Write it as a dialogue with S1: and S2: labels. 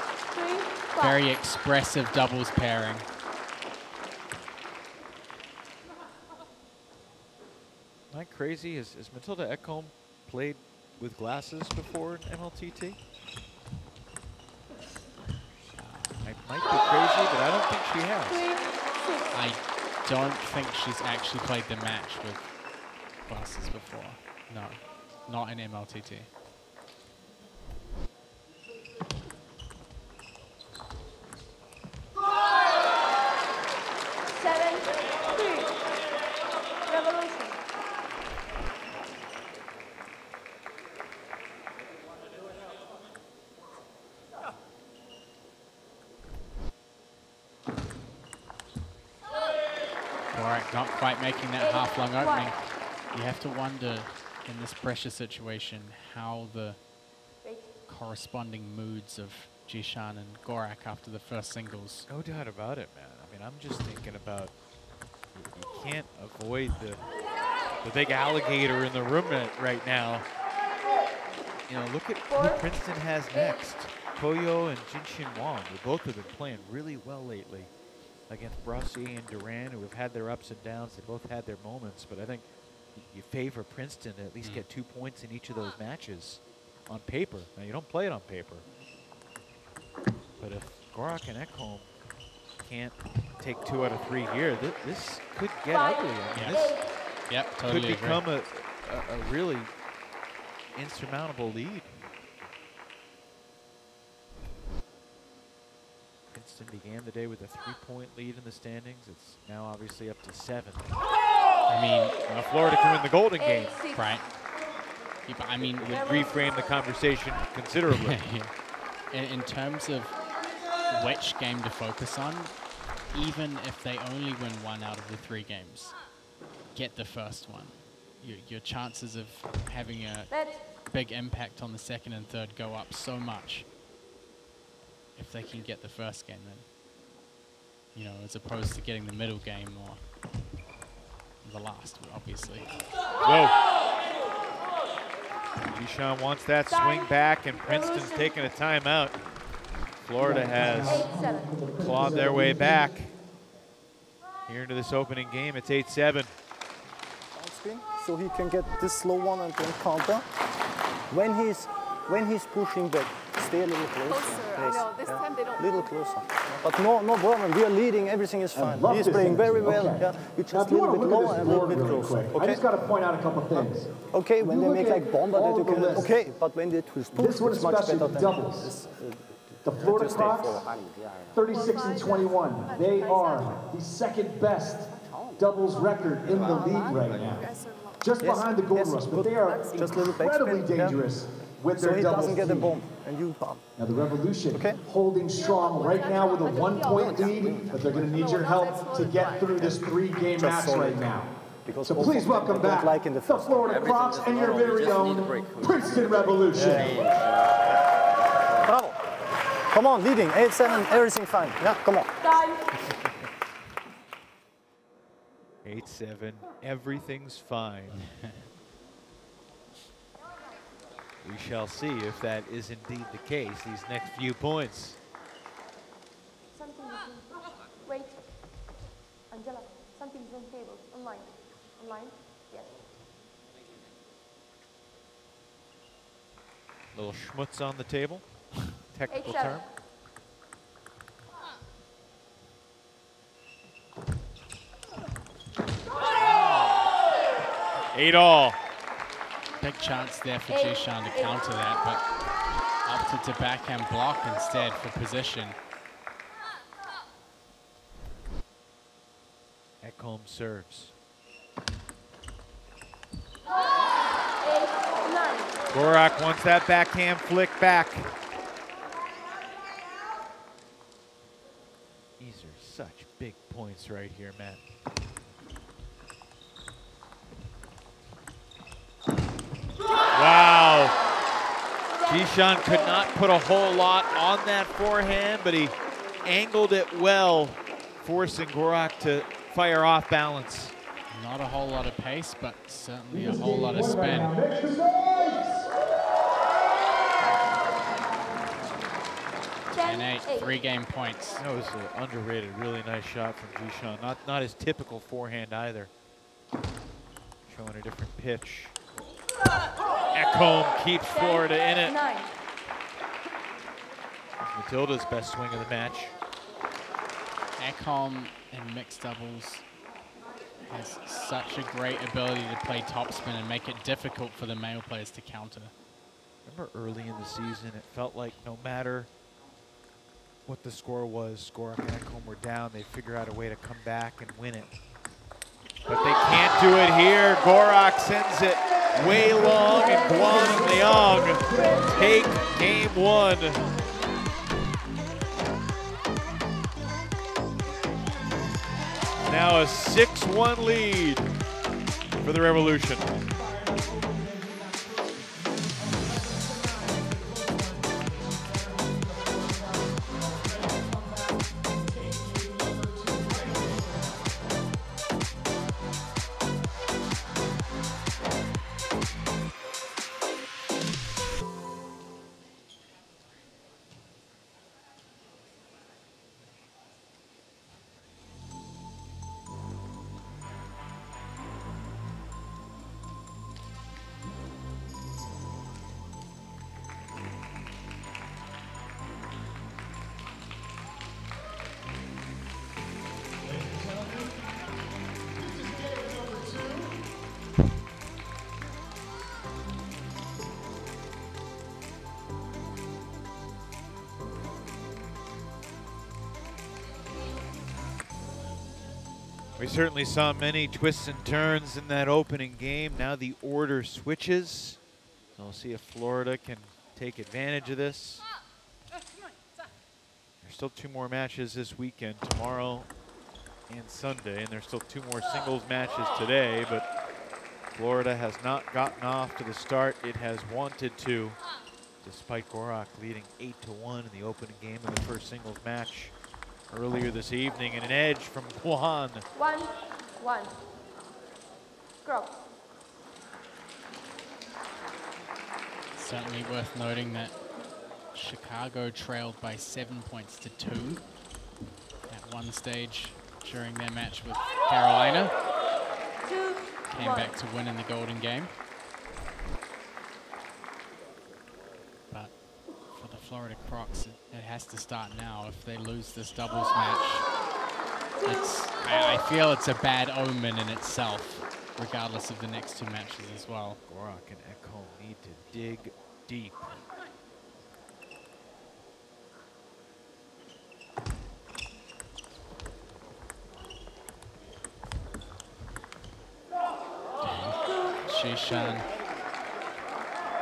S1: very expressive doubles pairing.
S2: Am I crazy? Has, has Matilda Ekholm played with glasses before in MLTT? I might be crazy, but I don't think she has.
S1: I don't think she's actually played the match with glasses before. No, not in MLTT.
S3: Seven, three. Revolution.
S1: Gorak not quite making that half-lung opening. You have to wonder in this pressure situation how the corresponding moods of Jishan and Gorak after the first singles.
S2: No doubt about it, man. I mean, I'm just thinking about you, you can't avoid the the big alligator in the room right- right now. You know, look at who Princeton has next. Koyo and Jinshin Wang. They both have been playing really well lately against Brassier and Duran, who have had their ups and downs. They both had their moments, but I think you favor Princeton to at least
S1: Mm.
S2: get two points in each of those matches on paper. Now, you don't play it on paper. But if Gorak and Ekholm can't take two out of three here, th this could get ugly. I mean, this
S1: Yep, totally
S2: could become a, a, a really insurmountable lead. Princeton began the day with a three-point lead in the standings. It's now obviously up to seven.
S1: I mean,
S2: now Florida can win the Golden Game.
S1: Right. I mean,
S2: It would reframe the conversation considerably.
S1: in, in terms of which game to focus on, even if they only win one out of the three games, get the first one. Your, your chances of having a big impact on the second and third go up so much if they can get the first game then. You know, as opposed to getting the middle game or the last, obviously.
S2: Whoa. Jishan wants that swing back, and Princeton's taking a timeout. Florida has clawed their way back here into this opening game. It's 8-7.
S4: so he can get this slow one and then counter. When he's when he's pushing back, stay a little closer.
S3: Closer, I know. This time they don't
S4: Little closer. But no, no problem. We are leading. Everything is fine.
S5: love
S4: He's playing very well.
S5: Okay.
S4: Yeah, you just
S5: if
S4: a little bit
S5: to
S4: lower
S5: at
S4: and
S5: this
S4: a little
S5: board
S4: bit
S5: really
S4: closer.
S5: quick, I just got to point out a couple of things.
S4: Okay, when they make like bomber,
S5: all
S4: that you can.
S5: lists,
S4: Okay, but when they twist push,
S5: This one
S4: it's much better than
S5: doubles.
S4: this. uh,
S5: The Florida
S4: just
S5: Crocs, 36 and 21. They are the second best doubles record in the league right now. Just behind the Gold
S4: yes,
S5: Rush, but they are
S4: Just
S5: incredibly
S4: backspin, yeah.
S5: dangerous with
S4: So
S5: their
S4: he doesn't get a
S5: team.
S4: bomb, and you bomb.
S5: Now the Revolution holding strong right now with a one-point lead, but they're going to need your help to get through this three-game match
S4: solid.
S5: right now.
S4: Because
S5: So please welcome back
S4: like in the
S5: the Florida
S4: Everything
S5: Crocs and your very
S4: just need a
S5: own. Princeton Revolution.
S4: Bravo. Come on, leading. 8-7, everything fine. Yeah, come on.
S2: 8-7. Everything's fine. we shall see if that is indeed the case these next few points.
S3: Something between. Wait. Angela, something's on the table. Online. Online? Yes.
S2: Little schmutz on the table. Technical
S3: Eight, seven.
S2: term. Eight all.
S1: Big chance there for Jishan to counter that, but opted to backhand block instead for position.
S2: Ekholm serves.
S3: Eight.
S2: Gorak wants that backhand flick back. These are such big points right here, Matt. Wow. Jishan could not put a whole lot on that forehand, but he angled it well, forcing Gorak to fire off balance.
S1: Not a whole lot of pace, but certainly a whole lot of spin.
S3: Ten,
S1: 9-8, three game points.
S2: That was an underrated, really nice shot from Jishan. Not not his typical forehand either. Showing a different pitch. Ekholm keeps Florida in it.
S3: Nine.
S2: Matilda's best swing of the match.
S1: Ekholm in mixed doubles has such a great ability to play topspin and make it difficult for the male players to counter.
S2: Remember early in the season, it felt like no matter what the score was, Gorak and Ekholm were down, they'd figure out a way to come back and win it. But they can't do it here. Gorak sends it way long, and Guan Liang take game one. Now a 6-1 lead for the Revolution. Certainly saw many twists and turns in that opening game. Now the order switches. We'll see if Florida can take advantage of this. There's still two more matches this weekend, tomorrow and Sunday, and there's still two more singles matches today, but Florida has not gotten off to the start it has wanted to, despite Gorak leading 8 to 1 in the opening game of the first singles match earlier this evening, and an edge from Guan.
S3: One, one. Grow.
S1: Certainly worth noting that Chicago trailed by seven points to two at one stage during their match with Carolina.
S3: Two,
S1: Came
S3: one.
S1: back to win in the Golden Game. But for the Florida Crocs, it, it has to start now. If they lose this doubles match, it's, I, I feel it's a bad omen in itself, regardless of the next two matches as well.
S2: Gorak and Ekholm need to dig deep.
S1: Jishan